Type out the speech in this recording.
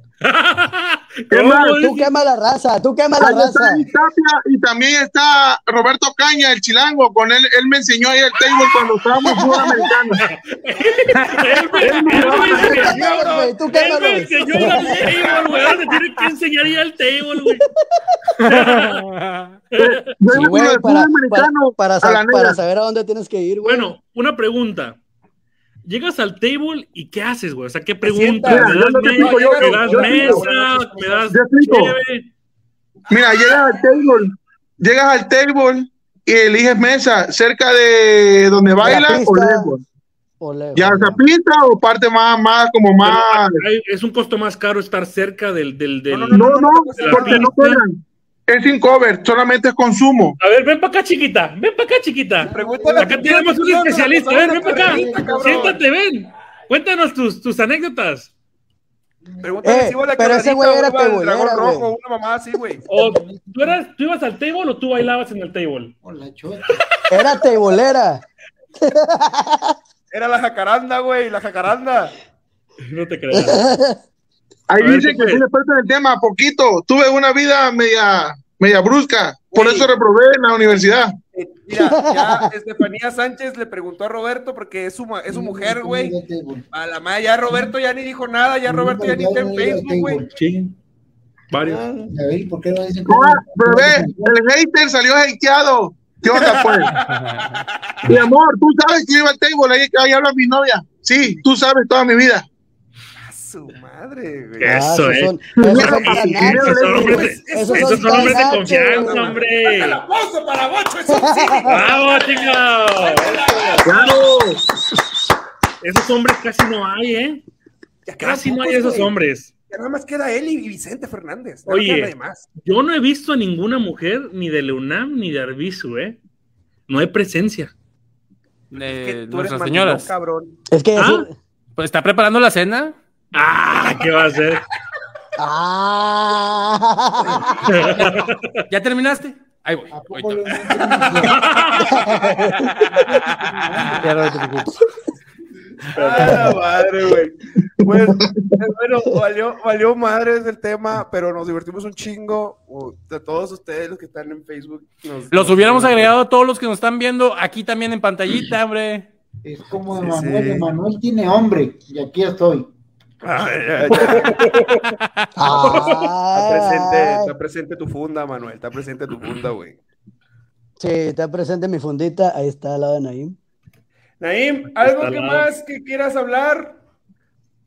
¿Cómo Tú dices? quema la raza, tú quema la Ahí está raza. Eric Tapia y también está Roberto Caña, el chilango. Con él, él me enseñó ahí el table cuando estábamos en Sudamericana. Él me- él me Tú enseñó- quémalo, güey, tú él quémalo. me enseñó ir al table, güey. Ahora Te tiene que enseñar a ir al table, güey. Yo Sí, iba con güey, para, el para, Sudamericano para, a la sa- negra. para saber a dónde tienes que ir, güey. Bueno, una pregunta. Llegas al table y ¿qué haces, güey? O sea, ¿qué sientas. preguntas? ¿Me Mira, das, yo lo que me- digo yo, me yo das digo, mesa? ¿Me das yo explico. cheve? Mira, llegas al table, llegas al table y eliges mesa cerca de donde bailas o pista. lejos. Ole, Ya güey. esa pista o parte más, más, como más. Ay, Es un costo más caro estar cerca del... del, del- No, no, la porque no pista. cobran. Es sin cover, solamente es consumo. A ver, ven para acá, chiquita. Ven para acá, chiquita. Pregúntale Acá tenemos un especialista. Ven, ven para acá. cabrón. Siéntate, ven. Cuéntanos tus, tus anécdotas. Pregúntale Eh, si iba a la pero ese quebradita güey o era iba al tebolera, dragón güey. rojo, una mamá así, güey. O, ¿tú, eras, ¿Tú ibas al table o tú bailabas en el table? Con la chota. Era tebolera. Era la jacaranda, güey, la jacaranda. No te creas. Ahí A ver, dice ¿qué que fue? soy experto en el tema, poquito. Tuve una vida media, media brusca. Por Sí. eso reprobé en la universidad. Eh, Mira, ya Estefanía Sánchez le preguntó a Roberto porque es su, ma- es su mujer, güey. A la madre, ya Roberto ya ni dijo nada, ya Roberto ya ni está en Facebook, güey. Ah. Sí. Varios. A ver, ¿por qué no dicen? Ahora, Ah, bebé, el hater salió hateado. ¿Qué onda, pues? Mi amor, tú sabes que yo iba al table, ahí, ahí habla mi novia. Sí, tú sabes toda mi vida. A su madre, güey. ¿Qué? Eso, Ah, esos eh. son- esos son para Sí, nada, esos son güey. hombres de- Esos esos son tan hombres de gachos, confianza, güey. hombre. ¡El aplauso para Bocho! ¡Eso sí! ¡Bravo, chicos! Claro. Esos hombres casi no hay, ¿eh? Ya quedan Casi no hay pocos, esos güey. hombres. Ya nada más queda él y Vicente Fernández. No Oye. queda nadie más. Yo no he visto a ninguna mujer, ni de Leunam, ni de Arbizu, ¿eh? No hay presencia. Que Eh, tú eres nuestras mandilón, señoras. cabrón. Es que ¿Ah? es- Pues está preparando la cena. ¡Ah! ¿Qué va a hacer? Ah. ¿Ya terminaste? Ahí voy. ¿A voy poco yo. lo encuentran? Ya no te preocupes. Ah, la madre, güey. Pues, bueno, valió, valió madres el tema, pero nos divertimos un chingo. O, De todos ustedes los que están en Facebook. nos- Los nos- hubiéramos agregado a todos los que nos están viendo aquí también en pantallita, hombre. Es como Sí, de Manuel. sí. de Manuel tiene hombre. Y aquí estoy. Ay, ay, ay. Está presente, Ah. está presente tu funda, Manuel. Está presente tu funda, güey. Sí, está presente mi fundita. Ahí está al lado de Naim. Naim, ¿algo Está al que lado. más que quieras hablar?